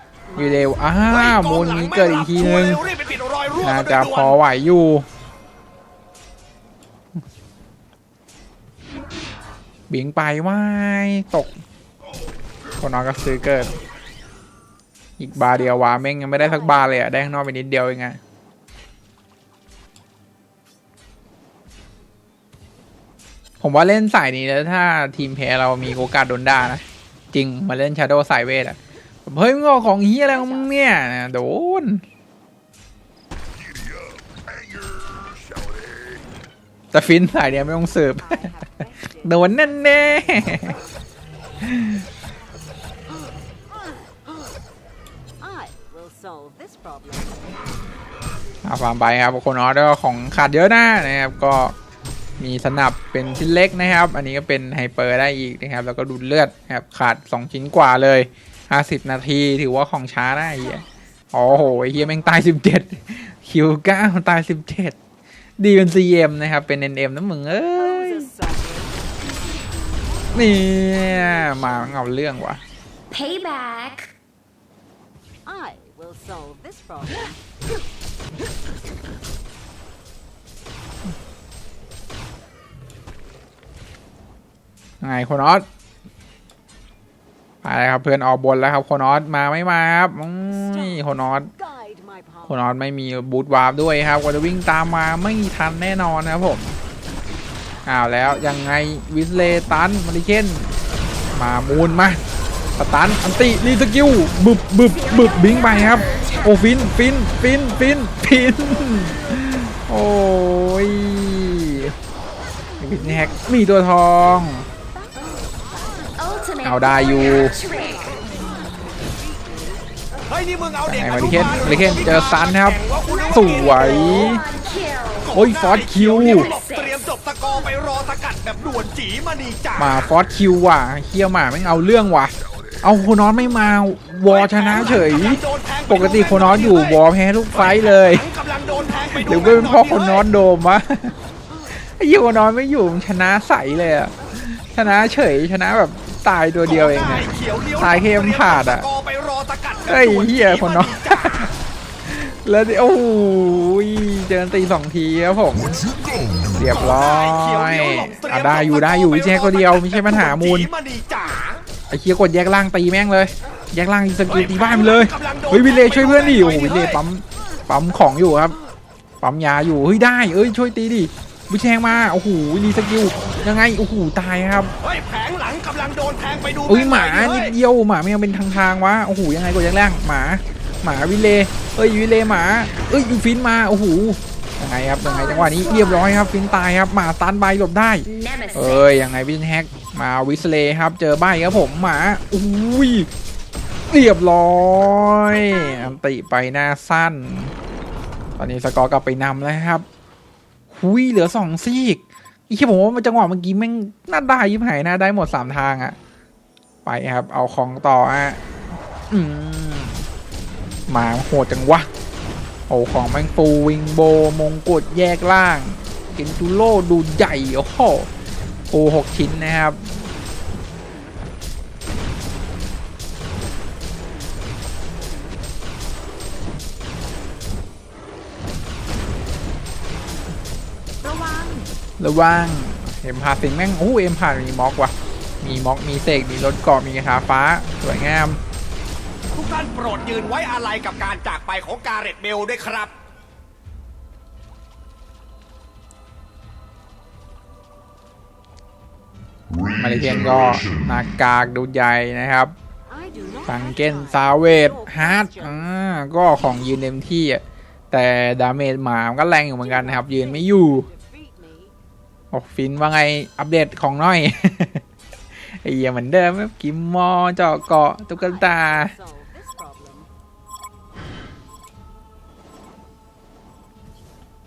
อยู่เร็วอ้ามูลนี้เกิดอีกทีนึงอยรั่วน่าจะพอไหวอยู่บิงไปว่ายตกคนนอนก็ซื้อเกิด อีกบาร์เดียววาแม่งยังไม่ได้สักบาร์เลยอะได้ข้างนอกไปนิดเดียวเองอะผมว่าเล่นสายนี้แล้วถ้าทีมแพ้เรามีโอกาสโดนด่านะ จริง มาเล่นชาโดว์สายเวทอะเฮ้ยมึงเอาของเฮียอะไรของมึงเนี่ยโดนแต่ฟินสายเนี้ยไม่ต้องสืบ I have bested. โดนแน่แน่ I will solve this problem. เอาฟาร์มไปครับโคนอสก็ของขาดเยอะนะนะครับก็ มีสนับเป็นชิ้นเล็กนะครับ อันนี้ก็เป็นไฮเปอร์ได้อีกนะครับ แล้วก็ดูดเลือดนะครับขาด 2 ชิ้นกว่าเลย 50 นาทีถือว่าของช้านะไอ้เฮียโอ้โหไอ้เฮียแม่งตาย 17 คิว9ตาย 17 ดีเป็น CM นะครับ เป็น NM นะมึง เอ้ย Who's a sovereign? เนี่ยมาเอาเรื่องว่ะ Payback. I will solve this problem. ไงโคนอสไปแล้วครับเพื่อนออกบนแล้วครับโคนอสมาไม่มาครับอืมโคนอสโคนอสไม่มีบูทวาร์ปด้วยครับก็จะวิ่งตามมาไม่ทันแน่นอนนะครับผมอ้าวแล้วยังไงวิสเลตันมาริเคนมามูนมาสตันอันติรีสกิลบึบบึบบึบบิงไปครับ โอ้ฟินฟินฟินฟินฟินโอ้ยบินแฮกมีตัวทอง เอาได้อยู่ warrior trick. เฮ้ยนี่มึงเอาเด็กไหนอมานุริเคนบาลมาริเคนเจอซันครับว่าคุณนึกสว่ากินวย One kill. โอ้ยฟอสคิวเดี๋ยวหลบเตรียมจบสกอร์ไปรอสกัดแบบด่วนจีมานีจ่ามาฟอสคิวว่ะเฮียหมาไม่งเอาเรื่องว่ะ เอาโคนอสไม่มาวอชนะเฉย ปกติโคนอสอยู่วอแพ้ทุกไฟต์เลยกำลังโดนแทงไปหรือเป็นเพราะโคนอสโดมวะไอ้เหี้ยโคนอสไม่อยู่มันชนะใสเลยอะชนะเฉยชนะแบบ ตายตัวเดียวเองอะตายแค่เอ็มพาดอะสกอร์ไปรอสกัดแบบเฮ้ยด่วนเหี้ยคนน้อยแล้วดิโอ้โหเจอตีสองทีครับผม What you gonna do? เรียบร้อยอะได้อยู่ได้อยู่วิเชก็เดียวไม่ใช่ปัญหามูลจีมานีจ่าไอ้เคียกดแยกล่างตีแม่งเลย แยกล่างสกิลตีบ้านไปเลยเฮ้ยวิเลช่วยเพื่อนดิโอ้โหวิเลปั๊มปั๊มของอยู่ครับปั๊มยาอยู่เฮ้ยได้เอ้ยช่วยตีดิ วิแชงมาโอ้โหรีสกิลยังไงโอ้โหตายครับเฮ้ยแผงหลังกำลังโดนแทงไปดูเอ้ยหมาแงนิเฮ้ดเดียวหมาไม่ยังเป็นทางทางๆวะโอ้โหยังไงกดแยกล่างหมาหมาวิเลเอ้ยวิเลหมาเอ้ยฟินมาโอ้โหยังไงครับยังไงจังหวะนี้เรียบร้อยครับฟินตายครับหมาตันใบหลบได้ Nemesis. เอ้ยยังไงวินแฮกมาวิสเลย์ครับ เจอใบครับผมหมาอุ้ยเรียบร้อยอันติไปหน้าสั้น ตอนนี้สกอร์กลับไปนำแล้วครับ หุยเหลือสองซีกอีกแค่ผมว่ามันจังหวะเมื่อกี้แม่งน่าได้ยิบหายน่าได้หมดสามทางอะไปครับ เอาของต่ออะอมมาโหดจังวะ โอ้ของแม่งฟูวิงโบมงกุฎแยกล่าง เกนจูโร่ดูใหญ่ โอ้โหโอ้หกชิ้นนะครับ ระวังเอ็มพาสิงแม่งโอ้เอ็มพามีม็อกว่ะ มีม็อกมีเสกมีรถเกาะมีกระทาฟ้า สวยงาม ทุกท่านโปรดยืนไว้อาลัยกับการจากไปของกาเรตเบลด้วยครับ มาเลเซียนก็หนากากดูใหญ่นะครับ I do not ฟัง have เกน time ซาเวด for ฮาร์ด questions. อ่าก็ของยืนเต็มที่อะแต่ดาเมจหมามันก็แรงอยู่เหมือนกันนะครับ ยืนไม่อยู่ Defeat me. บอกฟินว่าไงอัปเดตของน้อยไอ้เหี้ยเหมือนเดิมกิมมอเจาะเกาะตุ๊กตา